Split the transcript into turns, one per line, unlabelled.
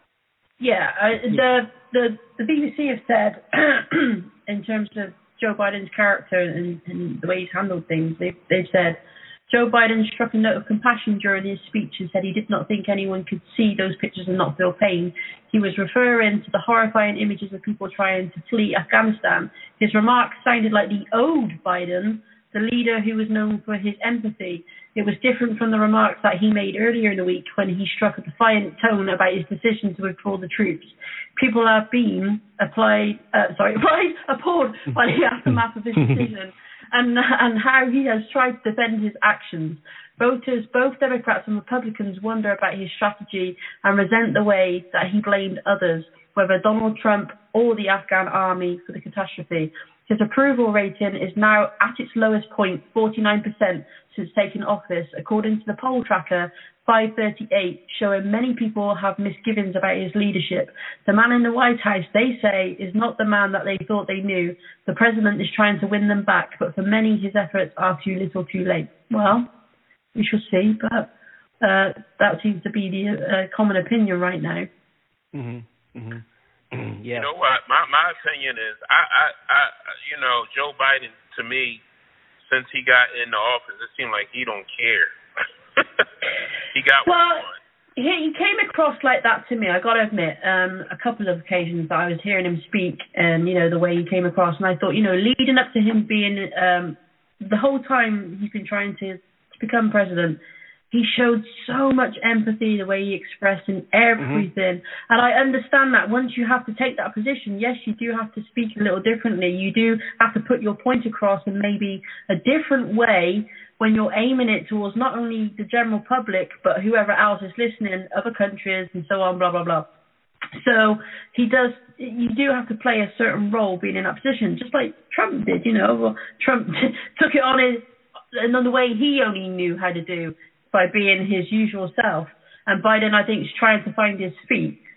yeah, uh, the the the BBC have said in terms of Joe Biden's character and, and the way he's handled things, they've they've said Joe Biden struck a note of compassion during his speech and said he did not think anyone could see those pictures and not feel pain. He was referring to the horrifying images of people trying to flee Afghanistan. His remarks sounded like the old Biden, the leader who was known for his empathy. It was different from the remarks that he made earlier in the week when he struck a defiant tone about his decision to withdraw the troops. People have been applied, uh, sorry, applied, appalled by the aftermath of his decision and and how he has tried to defend his actions. Voters, both Democrats and Republicans, wonder about his strategy and resent the way that he blamed others, whether Donald Trump or the Afghan army, for the catastrophe. His approval rating is now at its lowest point, 49% since taking office, according to the poll tracker 538, showing many people have misgivings about his leadership. The man in the White House, they say, is not the man that they thought they knew. The president is trying to win them back, but for many, his efforts are too little too late. Well, we shall see, but uh, that seems to be the uh, common opinion right now.
hmm hmm yeah.
You know what? My my opinion is, I, I, I, you know, Joe Biden to me, since he got in the office, it seemed like he don't care. he got what
Well,
he wanted.
he, he came across like that to me. I got to admit, um, a couple of occasions that I was hearing him speak, and you know the way he came across, and I thought, you know, leading up to him being um, the whole time he's been trying to, to become president, he showed so much empathy the way he expressed in everything, and I understand that once you have to take that position, yes, you do have to speak a little differently. You do have to put your point across in maybe a different way when you're aiming it towards not only the general public but whoever else is listening, other countries and so on, blah blah blah. So he does. You do have to play a certain role being in that position, just like Trump did. You know, well, Trump took it on his another way he only knew how to do by being his usual self. And Biden, I think, is trying to find his feet